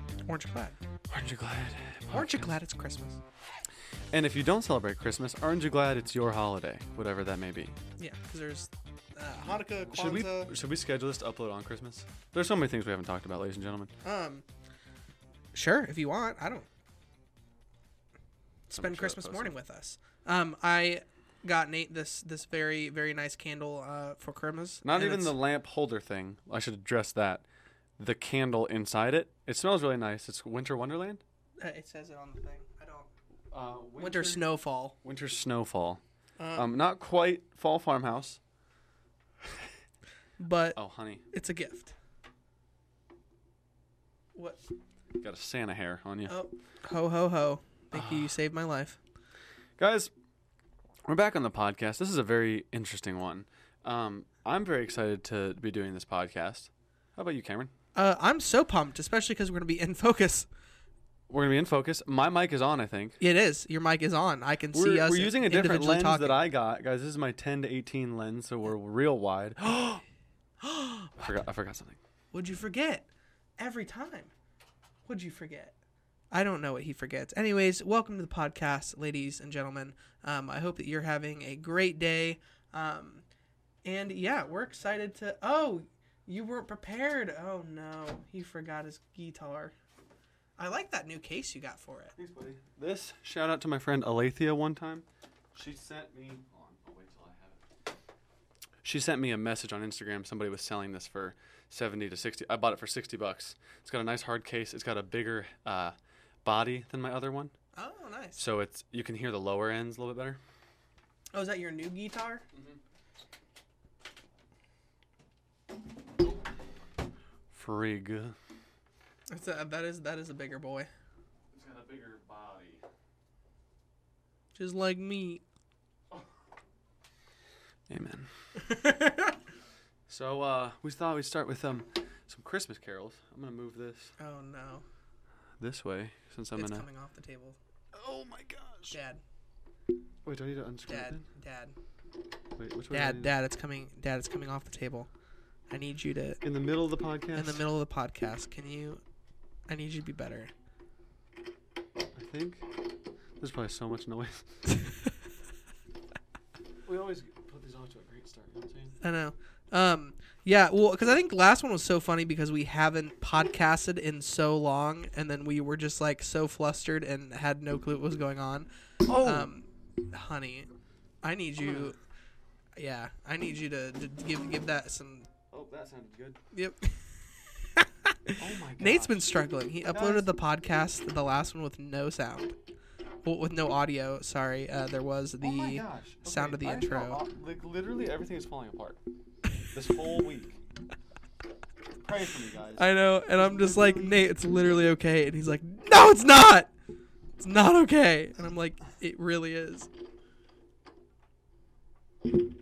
Orange and glad. Aren't You Glad? Aren't you glad it's Christmas? And if you don't celebrate Christmas, aren't you glad it's your holiday, whatever that may be? Yeah, because there's uh, Hanukkah, Kwanzaa. Should we should we schedule this to upload on Christmas? There's so many things we haven't talked about, ladies and gentlemen. Um, sure, if you want. I don't. Spend sure Christmas that's morning with us. Um, I got Nate this this very very nice candle uh, for Christmas. Not and even it's- the lamp holder thing. I should address that. The candle inside it. It smells really nice. It's Winter Wonderland. uh, it says it on the thing. I don't. Uh, Winter, Uh. snowfall. Winter snowfall. um, not quite fall farmhouse. But Oh, honey, it's a gift. What? got a Santa hair on you, Oh, ho ho ho! Thank you. You saved my life. guys. We're back on the podcast. This is a very interesting one. Um, I'm very excited to be doing this podcast. How about you, Cameron? Uh, I'm so pumped, especially because we're gonna be in focus. We're gonna be in focus. My mic is on, I think. It is. Your mic is on. I can see We're, us. we're using a different individually lens talking. that I got, guys. This is my 10 to 18 lens, so we're real wide. I forgot. I forgot something. What'd you forget? Every time. What'd you forget? I don't know what he forgets. Anyways, welcome to the podcast, ladies and gentlemen. Um, I hope that you're having a great day. Um, and yeah, we're excited to. Oh, you weren't prepared. Oh no, he forgot his guitar. I like that new case you got for it. Thanks, buddy. This shout out to my friend Alethea one time. She sent me. Hold on, I'll wait till I have it. She sent me a message on Instagram. Somebody was selling this for seventy to sixty. I bought it for sixty bucks. It's got a nice hard case. It's got a bigger uh, body than my other one, Oh, nice. so it's you can hear the lower ends a little bit better. Oh, is that your new guitar? Frig. That's a, that is that is a bigger boy, It's got a bigger body. just like me. Amen. Oh, so uh, we thought we'd start with um, some Christmas carols. I'm gonna move this Oh no, this way since I'm it's in a. coming off the table. Oh my gosh! Dad, Wait, do I need to unscrew dad, it? dad. Then? Wait, which way? do I Dad, need to- Dad, it's coming. Dad, it's coming off the table. I need you to, In the middle of the podcast. in the middle of the podcast, can you? I need you to be better. I think. There's probably so much noise. we always put these off to a great start. You know what I'm saying? I know. Um, yeah. Well, because I think last one was so funny because we haven't podcasted in so long, and then we were just like so flustered and had no clue what was going on. Oh. Um, honey, I need you. Yeah, I need you to, to give give that some. oh, that sounded good. Yep. Oh my god. Nate's been struggling. He uploaded the podcast, the last one, with no sound, well, with no audio. Sorry, uh, there was the. Oh my gosh. sound of the I fell intro. off- like literally everything is falling apart. This whole week. Pray for me, guys. I know, and I'm just like Nate. It's literally okay, and he's like, "No, it's not. It's not okay." And I'm like, "It really is."